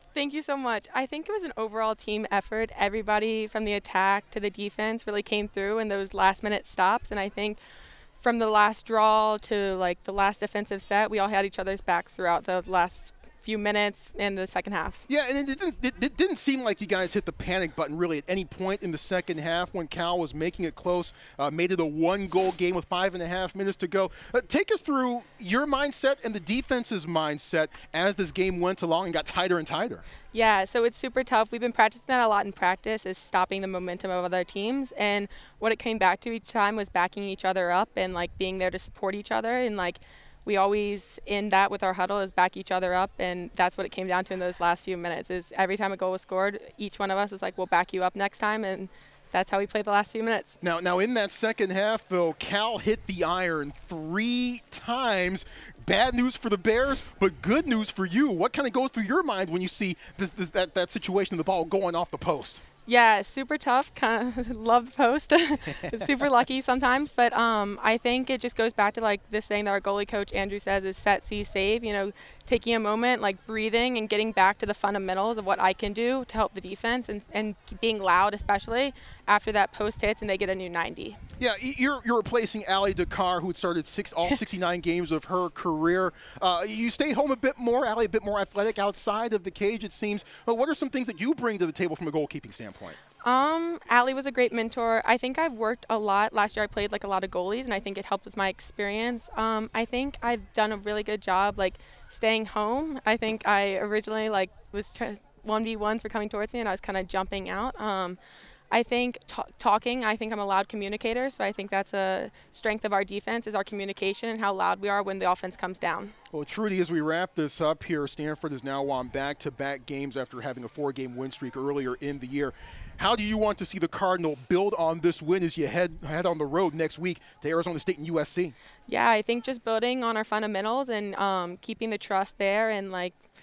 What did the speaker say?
Thank you so much. I think it was an overall team effort. Everybody from the attack to the defense really came through in those last minute stops, and I think – from the last draw to like the last defensive set, we all had each other's backs throughout those last few minutes in the second half. Yeah, and it didn't, it, it, didn't seem like you guys hit the panic button really at any point in the second half when Cal was making it close, uh, made it a one goal game with five and a half minutes to go. Uh, take us through your mindset and the defense's mindset as this game went along and got tighter and tighter. Yeah, so it's super tough. We've been practicing that a lot in practice, is stopping the momentum of other teams. And what it came back to each time was backing each other up and like being there to support each other and like we always end that with our huddle is back each other up and that's what it came down to in those last few minutes is every time a goal was scored each one of us is like we'll back you up next time and that's how we played the last few minutes. Now, now in that second half, though, Cal hit the iron three times. Bad news for the Bears, but good news for you. What kind of goes through your mind when you see this, this, that, that situation the ball going off the post? Yeah, super tough. Kind of love the post. super lucky sometimes, but um, I think it just goes back to like this saying that our goalie coach Andrew says is set, see, save. You know, taking a moment, like breathing and getting back to the fundamentals of what I can do to help the defense, and, and being loud, especially after that post hits and they get a new 90. Yeah, you're, you're replacing Ali Dakar, who had started six, all 69 games of her career. Uh, you stay home a bit more, Ali, a bit more athletic outside of the cage, it seems. But what are some things that you bring to the table from a goalkeeping standpoint? Um, Allie was a great mentor. I think I've worked a lot. Last year I played like a lot of goalies, and I think it helped with my experience. Um, I think I've done a really good job like staying home. I think I originally like was one v ones were coming towards me, and I was kind of jumping out. Um, I think talking, I think I'm a loud communicator, so I think that's a strength of our defense is our communication and how loud we are when the offense comes down. Well, Trudie, as we wrap this up here, Stanford is now on back-to-back games after having a four-game win streak earlier in the year. How do you want to see the Cardinal build on this win as you head head on the road next week to Arizona State and USC? Yeah, I think just building on our fundamentals and um, keeping the trust there and like –